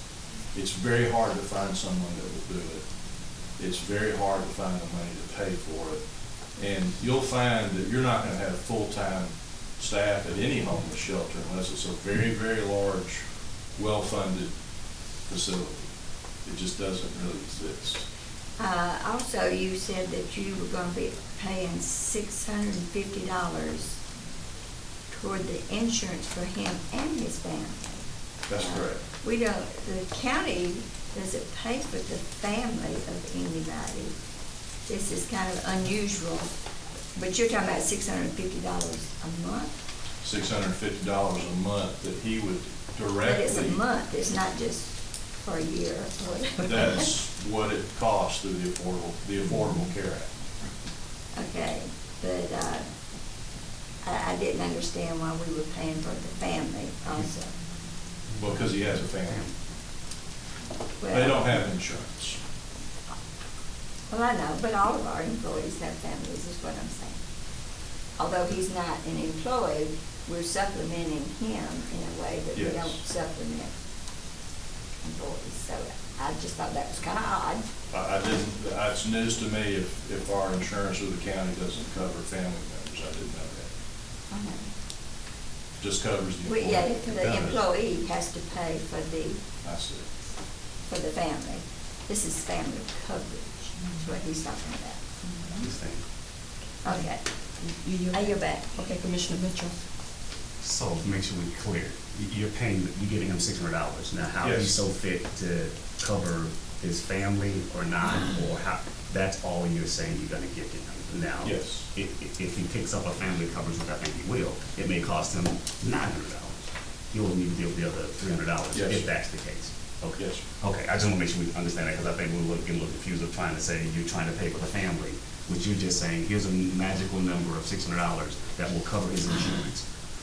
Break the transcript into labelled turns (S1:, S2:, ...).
S1: It's very hard to find someone that will do it. It's very hard to find the money to pay for it. And you'll find that you're not gonna have full-time staff at any homeless shelter unless it's a very, very large, well-funded facility. It just doesn't really exist.
S2: Uh, also, you said that you were gonna be paying six hundred and fifty dollars toward the insurance for him and his family.
S1: That's
S2: Uh,
S1: correct.
S2: We don't, the county doesn't pay for the family of anybody. This is kind of unusual, but you're talking about six hundred and fifty dollars a month?
S1: Six hundred and fifty dollars a month that he would
S2: But it's a
S1: directly.
S2: month, it's not just for a year or whatever.
S1: That's what it costs through the Affordable, the Affordable Care Act.
S2: Okay, but, uh, I, I didn't understand why we were paying for the family also.
S1: Because he has a family. They
S2: Well-
S1: don't have insurance.
S2: Well, I know, but all of our employees have families, is what I'm saying. Although he's not an employee, we're supplementing him in a way that we
S1: Yes.
S2: don't supplement employees, so I just thought that was kinda odd.
S1: I, I didn't, it's news to me if, if our insurance with the county doesn't cover family members. I didn't know that.
S2: I know.
S1: Just covers the employee.
S2: We, yeah, the employee has to pay for the,
S1: I see.
S2: for the family. This is family coverage, is what he's talking about. Okay,
S3: Mm-hmm. You yield?
S2: I yield back.
S3: Okay, Commissioner Mitchell.
S4: So to make sure we're clear, y- you're paying, you're giving him six hundred dollars. Now, how
S1: Yes.
S4: he's so fit to cover his family or not, or how, that's all you're saying you're gonna give to him. Now,
S1: Yes.
S4: if, if- if he picks up a family coverage, which I think he will, it may cost him nine hundred dollars. He'll need to deal with the other three hundred dollars
S1: Yes.
S4: if that's the case. Okay.
S1: Yes.
S4: Okay, I just wanna make sure we understand that, because I think we were getting a little confused of trying to say you're trying to pay for the family, which you're just saying, here's a magical number of six hundred dollars that will cover his insurance.